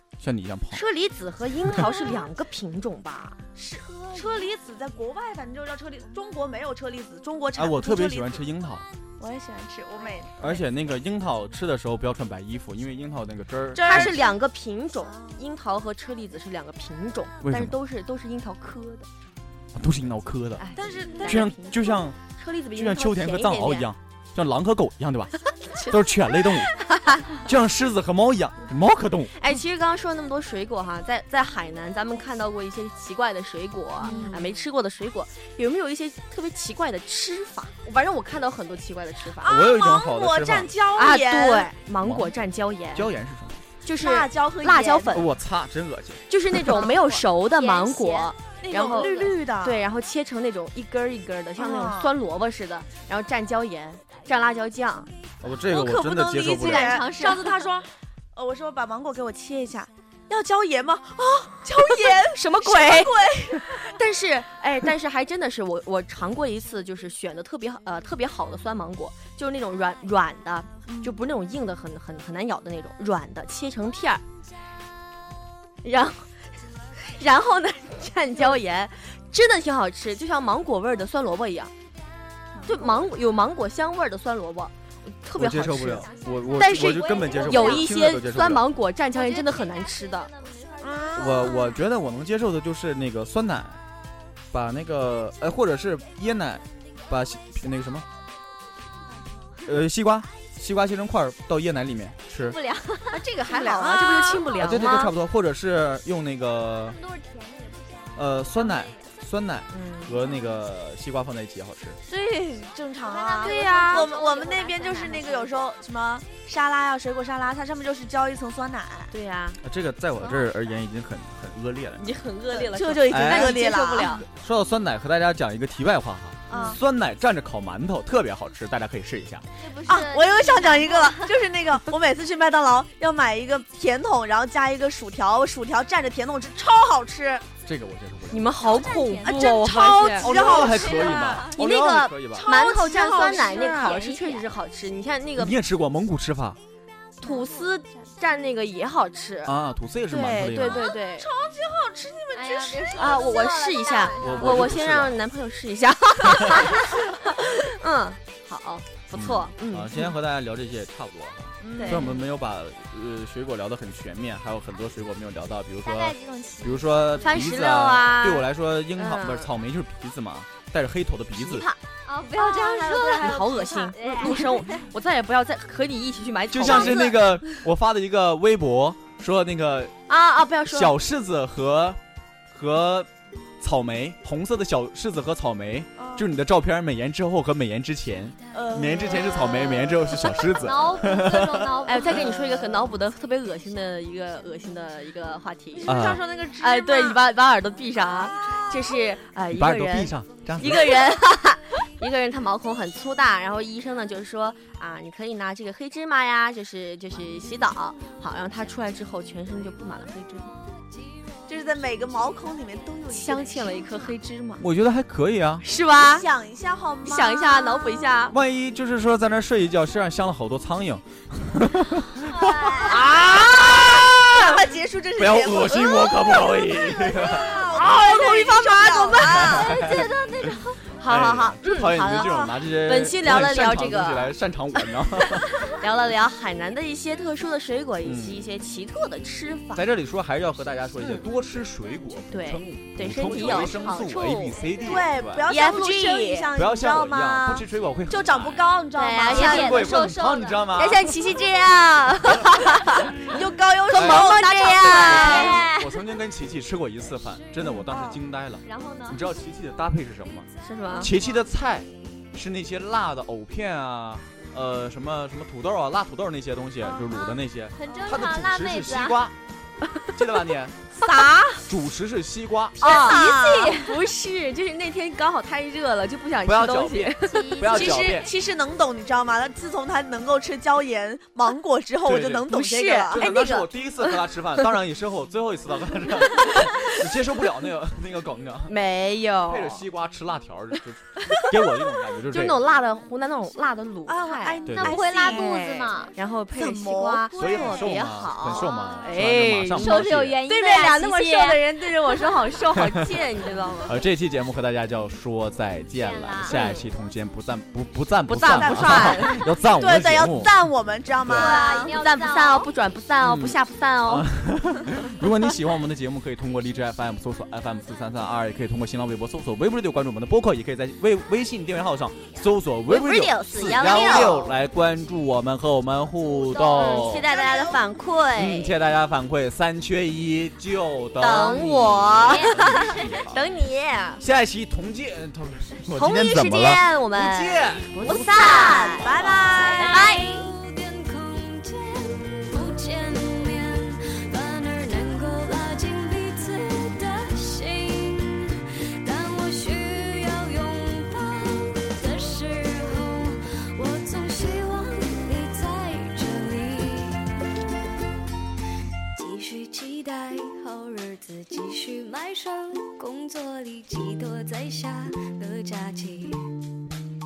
像你一样胖。车厘子和樱桃是两个品种吧？是车厘子，在国外反正就叫车厘，中国没有车厘子，中国产哎，我不出特别车喜欢厘子吃，樱桃，我也喜欢吃，我每而且那个樱桃吃的时候不要穿白衣服，因为樱桃那个汁儿。这儿它是两个品种，樱桃和车厘子是两个品种，为什么但是都是都是樱桃科的。都是樱桃科的，哎，但是两个但就是像品种就像车厘子比就樱桃像秋田和甜藏点獒点一样，像狼和狗一样， 对吧？都是犬类动物，就像狮子和猫一样，猫科动物。哎，其实刚刚说了那么多水果哈，在在海南咱们看到过一些奇怪的水果、啊，没吃过的水果，有没有一些特别奇怪的吃法？反正我看到很多奇怪的吃法我有一种芒好的果吃法蘸椒啊，盐，对，芒果蘸椒盐，椒盐是什么？就是辣椒和辣椒盐粉，我擦，真恶心！就是那种没有熟的芒果 甜，那然后种绿绿的，对，然后切成那种一根儿一根儿的，像那啊种酸萝卜似的，然后蘸椒盐，蘸辣椒酱，我这我可能理解。敢尝试上次他说，呃，我说把芒果给我切一下，要椒盐吗？啊，椒盐什么鬼？什么鬼？ 但是，哎，但是还真的是我我尝过一次，就是选的特别好呃特别好的酸芒果，就是那种软软的，就不是那种硬的很很很难咬的那种，软的切成片儿，然后 然后呢蘸椒盐，真的挺好吃，就像芒果味儿的酸萝卜一样，啊就芒有芒果香味儿的酸萝卜，特别好吃。我接受不了，我我但是我就根本接受不了。有一听着些都接受不酸了。芒果蘸椒盐真的很难吃的。啊嗯我我觉得我能接受的就是那个酸奶，把那个呃或者是椰奶，把西那个什么，呃西瓜，西瓜切成块儿到椰奶里面吃，不良，啊，这个还好好啊啊，这不就清不啊良对对对差吗？不多，或者是用那个都是甜的，也不香。呃酸奶酸奶嗯，和那个西瓜放在一起也好吃。最正常啊。对呀呀我们我们那边就是那个有时候什么沙拉呀、水果沙拉，它上面就是浇一层酸奶，对呀、啊这个在我这儿而言已经很很恶劣了。你很恶劣了，这就已经哎恶劣了。受不了。说到酸奶，和大家讲一个题外话哈，嗯啊酸奶蘸着烤馒头特别好吃，大家可以试一下。这不是啊！我又想讲一个 了，就是那个我每次去麦当劳要买一个甜筒，然后加一个薯条，薯条蘸着甜筒吃超好吃啊！这个我接受不了。你们好恐啊怖、哦，真我超级发现奥利然后奥还可以吧？你奥利那奥个还可以吧？馒头蘸酸奶超级好吃啊那烤是确实是好吃。你看那个你也吃过蒙古吃法吐司蘸那个也好吃，啊？吐司也是馒头对类对的。对对。好吃，你们哎呀，别说啊我我试一下我我就我不先是了让男朋友试一下。 嗯，好，不错，嗯。啊，今天和大家聊这些也差不多哈。对虽然我们没有把呃水果聊得很全面，还有很多水果没有聊到，比如大概说几种奇比如说番梨石子榴啊对我来说樱桃嗯不是草莓就是鼻子嘛，带着黑头的鼻子琵，琶，啊，不要这样说了。哦你好恶心，对 陆生，我再也不要再和你一起去买草就莓像是那个我发的一个微博，说那个啊啊，不要说了小柿子和和草莓，红色的小柿子和草莓，哦就是你的照片美颜之后和美颜之前，哦呃美颜之前是草莓，美颜之后是小柿子。脑补各种脑补。哎，我再跟你说一个很脑补的、特别恶心的一个恶心的一个话题。啊上说那个芝麻哎， 对你把把耳朵闭上啊！这是呃一把个耳朵闭人，上，这样子 一个人，哈哈，一个人他毛孔很粗大，然后医生呢就是说啊，你可以拿这个黑芝麻呀，就是就是洗澡，好，然后他出来之后全身就布满了黑芝麻，就是在每个毛孔里面都有一个镶嵌了一颗黑芝麻，我觉得还可以啊。是吧？想一下好吗？你想一下，脑补一下万一就是说在那儿睡一觉，身上镶了好多苍蝇，哎啊！赶啊快结束这期不要恶心我可不可以？啊，我头皮发麻，怎么办？觉得 那种好好好哎，嗯真讨厌好你们的这种拿这些本期聊了聊这个我很擅长的东西来擅长我，你知道吗？ 聊了聊海南的一些特殊的水果以及一些奇特的吃法，嗯在这里说还是要和大家说一下，多吃水果，补嗯对充对补身充体维有生好素处 A B C D，对，不要 EFG 像陆生一样，不要你知像道我一样吗不？吃水果会很就长不高，你知道对哎吗啊？吃水也果也会脸瘦很瘦胖，你知道的。吗？要像琪琪这样，你就高又和瘦，萌萌这样。哎我曾经跟琪琪吃过一次饭，真的，我当时嗯惊呆了。然后呢你？知道琪琪的搭配是什么吗？ 是什么？啊琪琪的菜是那些辣的藕片啊，呃，什么什么土豆啊，辣土豆那些东西，啊就是卤的那些。很正它的常，辣主食妹是子西啊。瓜， 记得吧你？啥？主食是西瓜，啊， 不是，就是那天刚好太热了，就不想不要吃狡东西辩。，不不要其狡实辩。其实能懂，你知道吗？他自从他能够吃椒盐芒果之后，对我对就能不懂是这个了。真哎的，那那是个我第一次和他吃饭，当然也是我最后一次和他吃饭， 你接受不了那个那个梗啊。没有配，着西瓜吃辣条，就就给我一种感觉就是哦就这是那个。种辣的湖南那种辣的卤啊，我爱菜，对那不哎会拉肚子吗？然后配着怎西么啊瓜，所以很特瘦别嘛，好。很瘦嘛，哎吃完就马上瘦冒是血有原因的对呀。面俩那么琪瘦琪的人对着我说好瘦 好贱，你知道吗？呃，这期节目和大家就要说再见了，见了下一期同时间不赞不不赞不散赞赞不不散，要赞我对们的对，节要目。赞我们，知道对吗？啊一定不要赞不散哦，赞不转不散哦，嗯不下不散哦。如果你喜欢我们的节目，可以通过荔枝 FM 搜索 FM 四三三二，也可以通过新浪微博搜索 w e b Radio 关注我们的播客，也可以在微微信订阅号上搜索 w e b Radio 四幺六来关注我们和我们互动嗯期。待大家的反哦嗯，馈谢，谢大家反馈，三缺一就等等你我，嗯 等你。下一期同届，呃同 我今同天一怎时么了？间我们不见。不散，拜拜。拜拜。有点空间不见面，反而能够拉近彼此的心。当我需要拥抱的时候，我总希望你在这里。继续期待好日子，继续埋首工作里，寄托在下个假期。